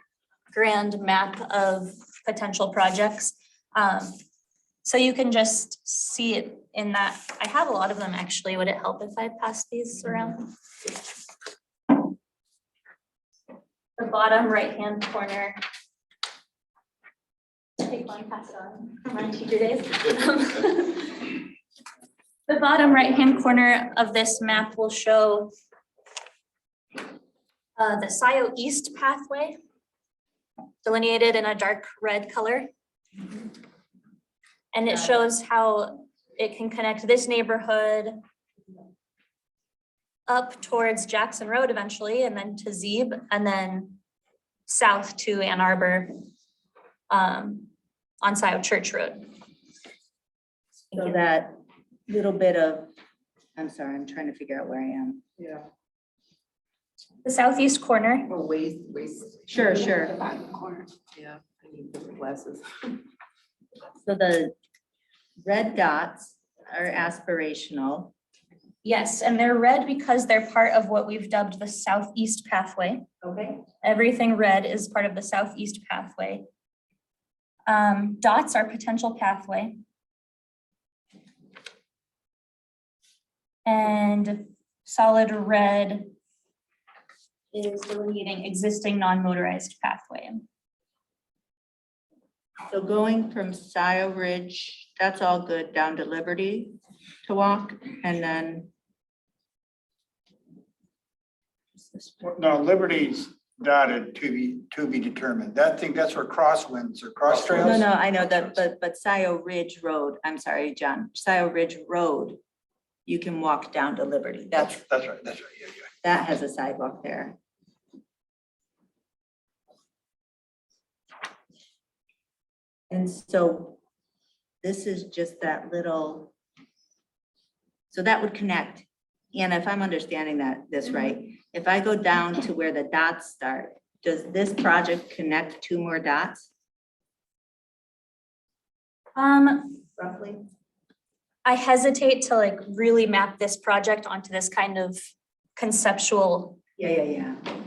grand map of potential projects. Um, So you can just see it in that. I have a lot of them actually. Would it help if I pass these around? The bottom right-hand corner. Take one, pass it on. Come on, teacher days. The bottom right-hand corner of this map will show uh, the SIO East pathway delineated in a dark red color. And it shows how it can connect this neighborhood up towards Jackson Road eventually, and then to Zeeb, and then south to Ann Arbor um, on SIO Church Road. So that little bit of, I'm sorry, I'm trying to figure out where I am. Yeah. The southeast corner Or waste, waste. Sure, sure. The bottom corner. Yeah, I need different glasses. So the red dots are aspirational. Yes, and they're red because they're part of what we've dubbed the southeast pathway. Okay. Everything red is part of the southeast pathway. Um, dots are potential pathway. And solid red is delineating existing non-motorized pathway. So going from Scio Ridge, that's all good, down to Liberty to walk and then. No, Liberty's dotted to be, to be determined. That thing, that's where crosswinds or cross trails. No, no, I know that, but, but Scio Ridge Road, I'm sorry, John, Scio Ridge Road, you can walk down to Liberty. That's, That's right, that's right, yeah, yeah. that has a sidewalk there. And so this is just that little. So that would connect. And if I'm understanding that, this right, if I go down to where the dots start, does this project connect two more dots Um, roughly? I hesitate to like really map this project onto this kind of conceptual Yeah, yeah, yeah.